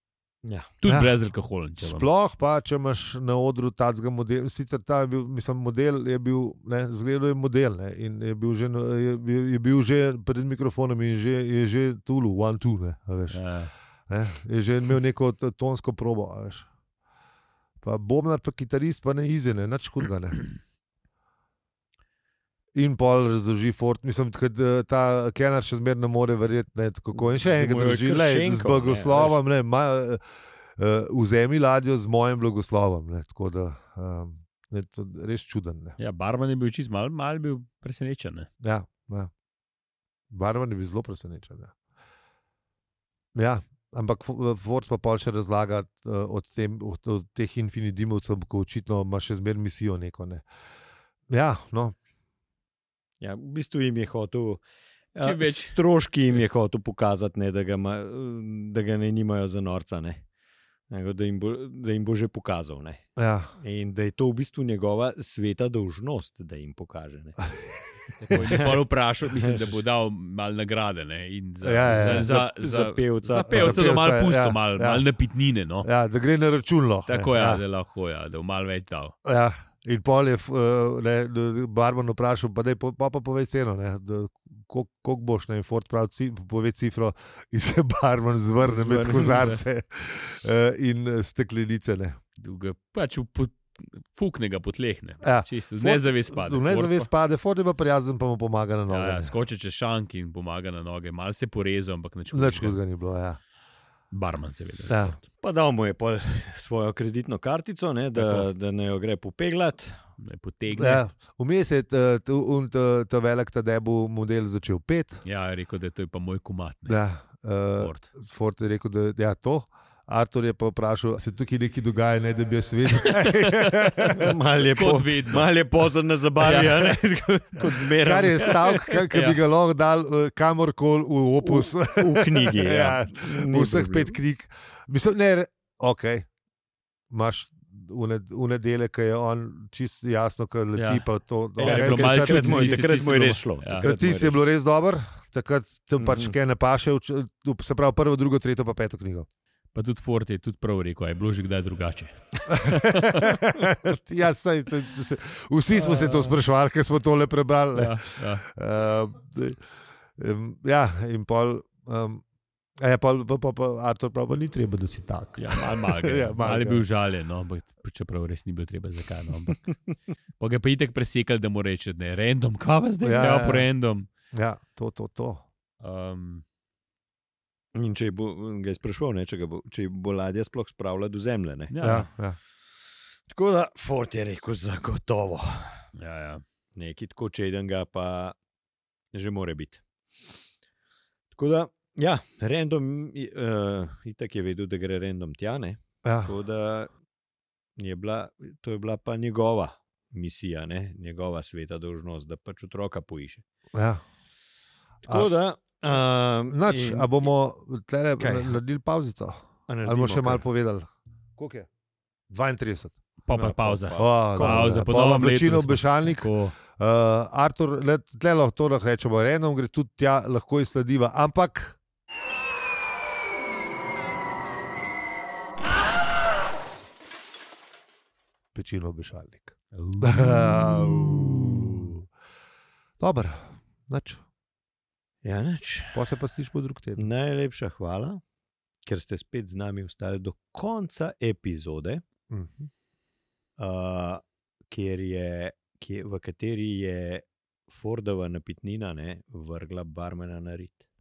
Ja. Tudi Ja. ja. brez alkohola. če vam- Sploh pa, če imaš na odru tacga model, sicer ta je bil, mislim, model je bil, ne, zgledal je model ne, in je bil, že, na- je, bil- je bil že pred mikrofonom in že, je že tulu, one two, ne, a veš. Ja. Ne, je že imel neko t- tonsko probo, a veš. Pa Bobnar, pa kitarist, pa ne izene, nič hudega ne. In pol razloži Ford, mislim, da ta Kenar še zmeraj ne more verjeti, ne, kako je. In Da še mu enkrat je drži, kar le, še z enko, ne, blagoslovom, ne, ma, uh, vzemi ladjo z mojim blagoslovom. Ne, tako da, um, ne, to je res čuden. Ne. ja, barman je bil čist mal, mal bil presenečen. ne. Ja, ja. Barvan je bil zelo presenečen. Ja. Ja, ampak Fo- Ford pa pol še razlaga eh, od, tem, od, od teh infinidimovcev, ko očitno ima še zmeraj misijo neko. Ne. Ja, no, Ja, v bistvu jim je hotel. Čim a, več. Ja. s Stroški jim je hotel pokazati, ne, da, ga ma, da ga ne nimajo za norca, ne. Nego, da, jim bo, da jim bo že pokazal. Ne. ja. In da je to v bistvu njegova sveta dolžnost, da jim pokaže. Ne. Tako je bilo vprašal, mislim, da bo dal malo nagrade. ne, in Za, Ja, ja, ja. za, za, za pevca. Za pevca, da Za malo pevca, pusto, ja, ja, malo ja. ja. mal napitnine. No. Ja, ja, da gre na račun. Lahko, ne. Tako je, ja. ja, da lahko, ja, da bo malo več dal. ja. In pol je f- eh, ne, barvan vprašal, pa, daj, po- pa, pa povej ceno, ne, da- koliko koliko boš. Ne, in Ford pravi, ci, pove cifro in se barvan zvrne med Zvrne, kozarce eh, in steklenice. Ne. Ga, pač v pot- Pukne ga po tleh, ne. Ja. Čisto, Ford- ne zavest pade. V Ford nezavest pa- pade, Ford je pa prijazen, pa mu pomaga na noge. Ja, ne. ja, skoči čez šank in pomaga na noge, malo se porezal, ampak nič Nič hudega. hudega ni bilo. Ja. Barman, seveda. Ja. Pa dal mu je pol svojo kreditno kartico, ne, da, da ne jo gre popeglat. Ne potegne. Ja. Ja. Vmes je ta- ta- un- ta ta velik Tadebu model začel pet. ja, je rekel, da je to je pa moj kumat. Ne, Ja. Uh, Ford. Ford je rekel, da je ja, to. Artur je pa vprašal, "A se tukaj nekaj dogaja, ne, da bi jaz vedel. Mal je, po, Kot vedno. mal je pozorn na zabavi, Ja. ja. ne, kot Kar zmeraj je stavek, ki Ja. bi ga lahko dal eh, kamorkoli v opus. v knjigi. Ja, Ja. Ni v vseh problem. pet krik. Mislim, ne, re- ok, imaš unedele, ki je on čist jasno, ki leti Ja. pa to. Ja, Ja, je okej, bilo ker malo takrat takrat čudno, mu je- ni- nisi takrat ti mu je zelo- res šlo. Ja. Takrat mu Tisti je res bilo res dober, takrat tam pač Mhm. kaj napaše, uč- tu se pravi prvo, drugo, tretjo, pa peto knjigo. Pa tudi Ford je tudi prav rekel, a je bilo že kdaj drugače. ja, saj, to, to se, vsi smo Ah. se to sprašvali, ker smo tole prebrali. Ja. Ja, ja. Uh, um, ja, in pol. Um, Ja, pa, pa, pa, pa, Artur, pravi, pa ni treba, da si tak. Ja, malo mal ga je. Ja, ja, malo mal je ga. bil žaljen, no, ampak čeprav res ni bilo treba, zakaj. No, ampak pa ga je pa itek presekal, da mu reče, ne, random, kaj pa zdaj, Ja, ja, ja. ja. po random. Ja, to, to, to. Um, In če bo, mm, ga je sprašval, ne, če, ga bo, če bo ladja sploh spravila do zemlje. Ne. ja, ja. Ja, ja. Tako da Fort je rekel, zagotovo. Ja, ja. Nekaj tako čedenga pa že more biti. Tako da, ja, random, uh, itak je vedel, da gre random tja. Ne. ja. Tako da je bila, to je bila pa njegova misija, ne, njegova sveta dolžnost, da pač otroka poiše. ja. Tako A- da. Um, Nač, a bomo tlele Kaj? na- naredili pauzico? Ali bomo še malo povedali? Koliko je? 32. Pa Ja, pa pa pauza. pa- Oh, Pauza, po pa novem letu. večino smo- obešalnik. Tako. Uh, Artur, tle lahko to lahko rečemo, eno gre tudi tja, lahko izslediva, ampak večino obešalnik. Dobro, nač, Ja, nič. pa se pa slišmo drug teden. Najlepša hvala, ker ste spet z nami ostali do konca epizode, Mhm. uh, kjer je, kje, v kateri je Fordova napitnina ne, vrgla barmena na rit.